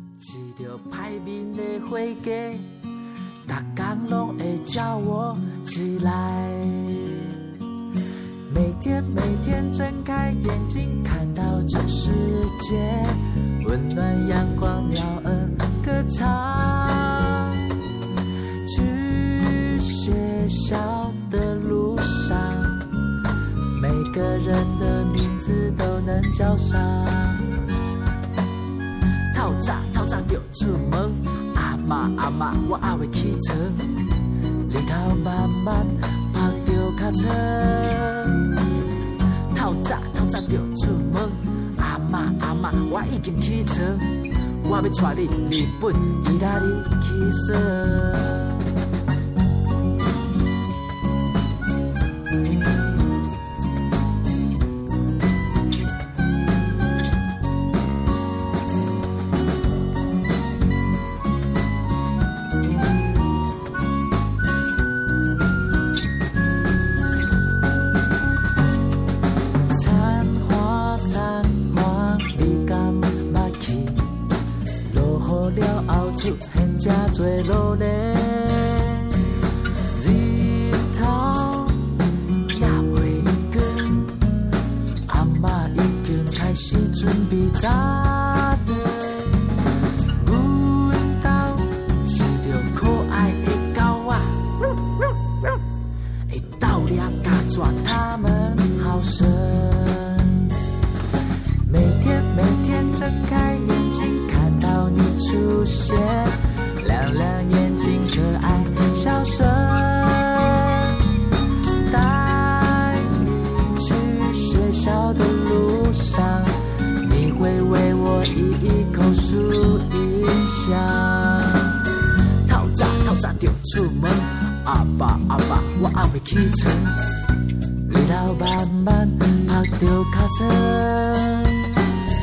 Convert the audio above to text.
着歹面的伙计，逐工拢会叫我起来。每天每天睁开眼睛，看到这世界，温暖阳光，鸟儿歌唱。去学校的路上，每个人的名字都能叫上。透早透早就出门，阿嬷阿嬷，我还未起床，日头慢慢晒着脚床。透早透早就出门，阿嬷阿嬷，我已经起床，我要带你日本意大利去耍。残花残花，你敢捌去？落雨了后出现真多落泪。日头也袂光，阿嬷已经开始准备早顿。阮兜饲着可爱的狗啊仔。会到两嘎抓他们好神。每天每天睁开眼睛，看到你出现，亮亮眼睛，可爱笑声。带你去学校的路上，你会为我一一口述一下。透早透早就出门，阿爸阿爸，我还未起床，日头慢慢晒着脚床。